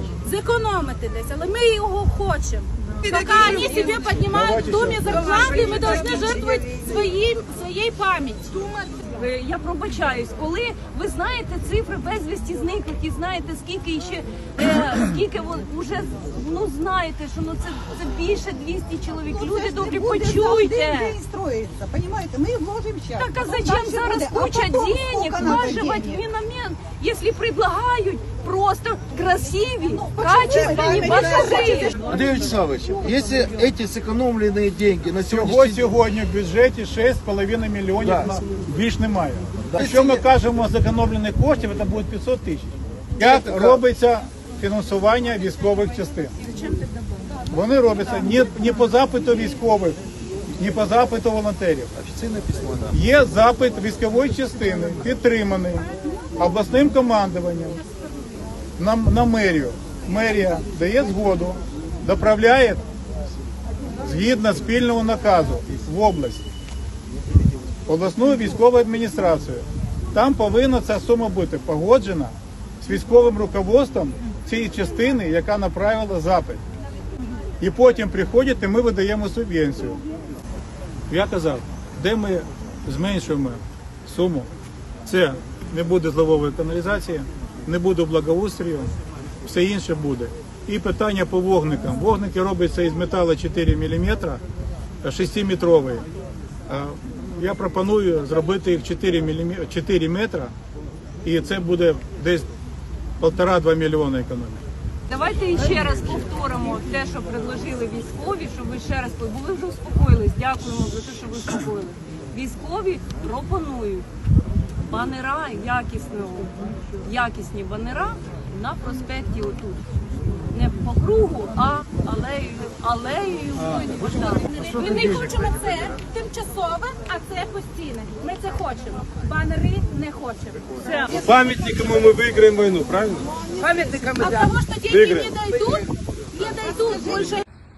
зекономити десь, але ми його хочемо. Пока они себе поднимают в Доме зарплаты, мы должны жертвовать своим, своей памятью. Ви- Я пробачаюсь, коли ви знаєте цифри безвісті зниклих і знаєте, скільки ще е, скільки вон вже ну знаєте, що ну це, це більше 200 чоловік. Люди добрі, почуйте. строїться. понимаете? Мы вложим сейчас. Так а зачем зараз куча денег вкладывать в феномен, если предлагают просто красивый, ну, качественный бассейн. Андрей Вячеславович, если эти сэкономленные деньги на Всього сьогоднішній сьогодні в бюджеті 6,5 мільйонів Да. на більш немає. Якщо ми кажемо зекономлених коштів, це буде 500 тисяч. Як так. робиться фінансування військових частин? Вони робляться ні, ні по запиту військових, ні по запиту волонтерів. офіційне письмо. Є запит військової частини, підтриманий обласним командуванням на, на мерію. Мерія дає згоду, доправляє згідно спільного наказу в область, обласну військову адміністрацію. Там повинна ця сума бути погоджена з військовим руководством цієї частини, яка направила запит. І потім приходять, і ми видаємо субвенцію. Я казав, де ми зменшуємо суму, це не буде зливової каналізації, не буде благоустрою, все інше буде. І питання по вогникам. Вогники робляться із металу 4 мм, 6-метровий. Я пропоную зробити їх 4, мм, 4 метра, і це буде десь 1,5-2 мільйони економії. Давайте ще раз повторимо те, що предложили військові, щоб ви ще раз бо ви вже успокоїлись. Дякуємо за те, що ви успокоїлись. Військові пропонують банера якісно, якісні банера на проспекті отут. Не по кругу, а алеєю, алеєю. Ми не хочемо це тимчасове, а це постійне. Ми це хочемо. Банери не хочемо. Памятниками мы выиграем войну, правильно? Пам'ятниками, А да. потому что не дойдут, не дойдут больше.